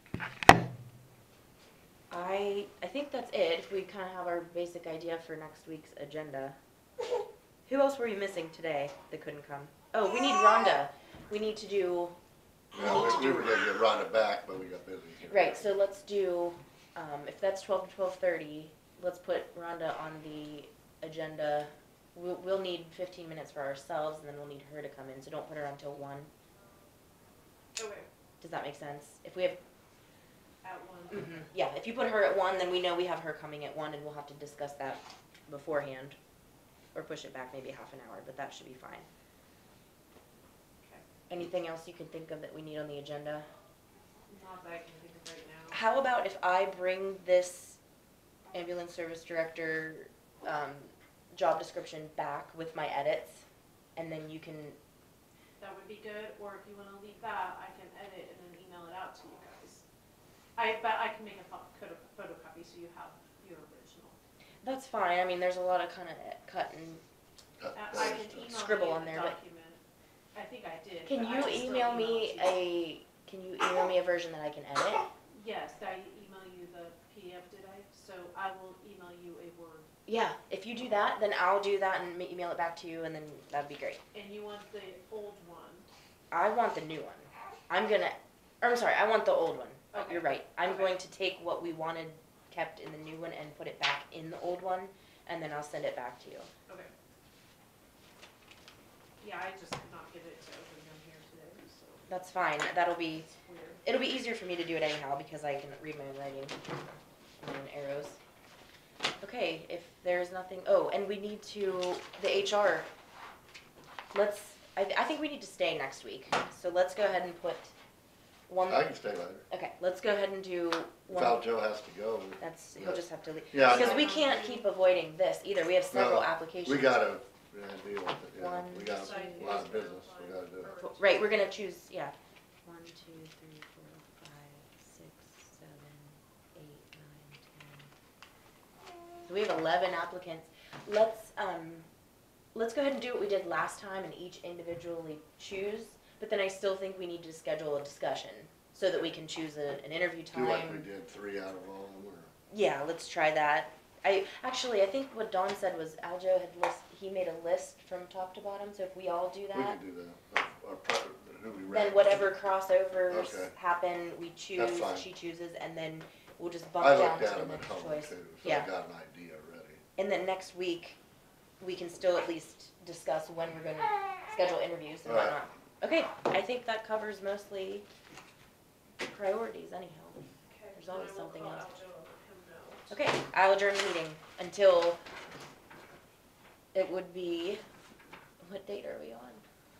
I, I think that's it, if we kind of have our basic idea for next week's agenda. Who else were we missing today that couldn't come? Oh, we need Rhonda. We need to do, Well, we- we were gonna get Rhonda back, but we got busy. here. right, so let's do, um, if that's twelve to twelve-thirty, let's put Rhonda on the agenda. We'll, we'll need fifteen minutes for ourselves, and then we'll need her to come in, so don't put her on till one. Okay, Does that make sense? If we have at one. Mhm. Yeah, if you put her at one, then we know we have her coming at one, and we'll have to discuss that beforehand, or push it back maybe half an hour, but that should be fine. Okay. Anything else you can think of that we need on the agenda? Not that I can think of right now. How about if I bring this ambulance service director, um, job description back with my edits, and then you can, That would be good, or if you wanna leave that, I can edit and then email it out to you guys. I, but I can make a pho- photo- photocopy so you have your original. that's fine, I mean, there's a lot of kinda cut and Got I I busy can stuff. Scribble email on you the there, but- document. I think I did. Can but I you can still email me it to you. a, can you email me a version that I can edit? Yes, I email you the PDF, did I? So I will email you a Word. Yeah, if you do that, then I'll do that and ma- email it back to you, and then that'd be great. And you want the old one. I want the new one. I'm gonna, or I'm sorry, I want the old one. Okay. You're right. I'm Okay. going to take what we wanted kept in the new one and put it back in the old one, and then I'll send it back to you. Okay. Yeah, I just could not get it to open them here today, so That's fine. That'll be, it's weird. it'll be easier for me to do it anyhow because I can read my own writing, my own arrows. Okay, if there's nothing, oh, and we need to, the HR. Let's, I, I think we need to stay next week, so let's go ahead and put one, I can stay later. okay, let's go ahead and do Val one. Joe has to go. we- That's, he'll just have to leave. Yeah, I Because know. we can't keep avoiding this either, we have several No, applications. We gotta, yeah, deal with it, yeah. One, We got So I a lot of use business, my we gotta do it. phone. Right, we're gonna choose, yeah. One, two, three, four, five, six, seven, eight, nine, ten. So we have eleven applicants. Let's, um, let's go ahead and do what we did last time and each individually choose, but then I still think we need to schedule a discussion so that we can choose a, an interview Do like we time. did three out of all of them, Yeah, let's try that. I, actually, I think what Don said was Aljo had list, he made a list from top to bottom, so if we all do or that. we could do that. Or- or pro- who we Then ran. whatever crossovers Okay. happen, we choose, fine. she chooses, and then we'll just bump I down looked to at the them at next home choice. too, so I Yeah, got an idea already. and then next week, we can still at least discuss when we're gonna schedule interviews and Right. whatnot. Okay, I think that covers mostly priorities anyhow. Okay, There's then always I will something call else. Aljo and let him know. Okay, I'll adjourn the meeting until it would be, what date are we on?